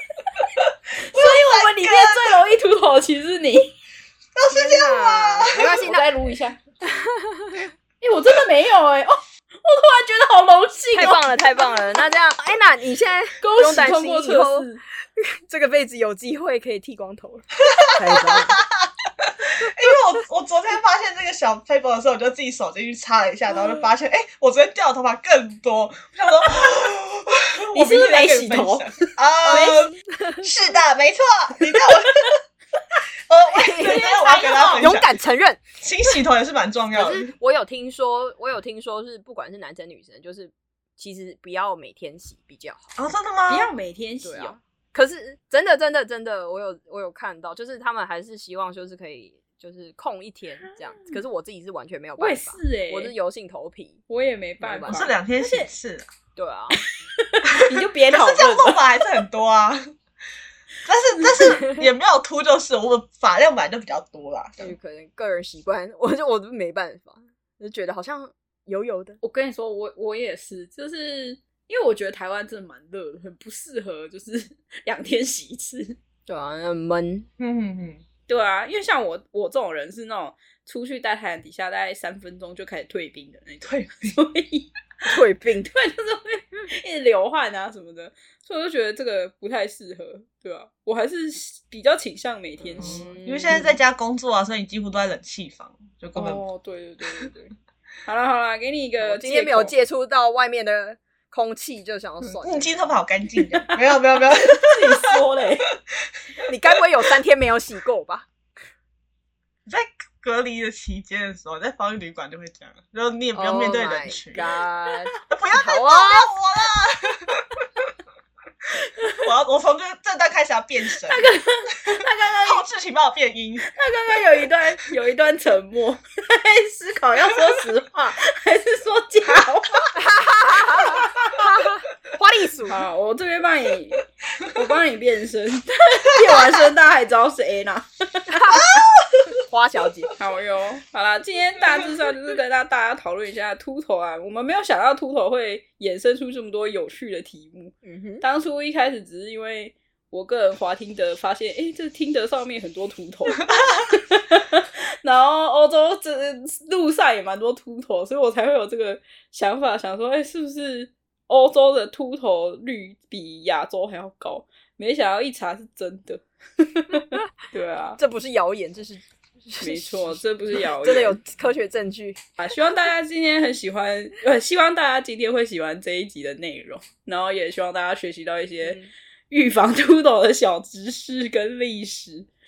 所以我们里面最容易秃头其实是你。是这样啊吗？没关系，我那再撸一下。 哎，我真的没有哎，哦，我突然觉得好荣幸太哦，棒了，太棒了。那这样，哎，那你现在不恭用喜担通心过以后测试。这个辈子有机会可以剃光头了， 太棒了！因为我我昨天发现这个小 paper 的时候，我就自己手进去擦了一下，然后就发现，哎、我昨天掉的头发更多。我 想说，你是不是没洗头我明天再跟你分享？ 啊、是的，没错，你在我。我 我真的我要跟他分勇享，敢承认。清洗头也是蛮重要可的。是我有听说，我有听说是不管是男生女生，就是其实不要每天洗比较好。啊，真的吗？不要每天洗对哦啊，，可是真的真的真的，我有我有看到，就是他们还是希望就是可以就是空一天这样子。可是我自己是完全没有我办也法，是哎、嗯我是油性头皮。我也没办法，我我是两天洗一次啊，对啊，你就别可讨是这样论做了。法还是很多啊。 但是但是也没有秃，就是我的发量本来就比较多啦。就是可能个人习惯， 我就我就没办法，就觉得好像油油的。我跟你说，我我也是，就是因为我觉得台湾真的蛮热的，很不适合就是 两天洗一次。对啊，那闷。嗯嗯对啊，因为像我我这种人是那种出去在太阳底下大概三分钟就开始退冰的那种，退所以 退病对就是会一直流汗啊什么的，所以我就觉得这个不太适合，对啊，我还是比较倾向每天洗。嗯，因为现在在家工作啊，所以你几乎都在冷气房，就根本哦，对对对对对，好了好了，给你一个我今天没有口接触到外面的空气，就想要算嗯了。你今天头发好干净的，没有没有没有， 自己说嘞，你该不会有三天没有洗过吧？在隔离的期间的时候，在防疫旅馆就会这样，然后你也不用面对人群 Oh my god！不要再好嘲啊，笑我了。我要我从这这段开始要变声，那个那个后置请帮我变音，他刚刚有一段有一段沉默， 他在思考要说实话 还是说假话。花栗鼠，好，我这边帮你，我帮你变身， 变完身大家还知道是 A 呢。花小姐，好哟，好啦，今天大致上就是跟大大家讨论一下秃头啊，我们没有想到秃头会衍生出这么多有趣的题目。嗯哼，当初一开始只是因为我个人滑听得发现，诶，这听得上面很多秃头， 然后欧洲这路上也蛮多秃头，所以我才会有这个想法，想说，诶，是不是欧洲的秃头率比亚洲还要高？没想到一查是真的， 对啊，这不是谣言，这是没错，这不是谣言，真的有科学证据。啊，希望大家今天很喜欢，呃，希望大家今天会喜欢这一集的内容， 然后也希望大家学习到一些嗯预防秃头的小知识跟历史。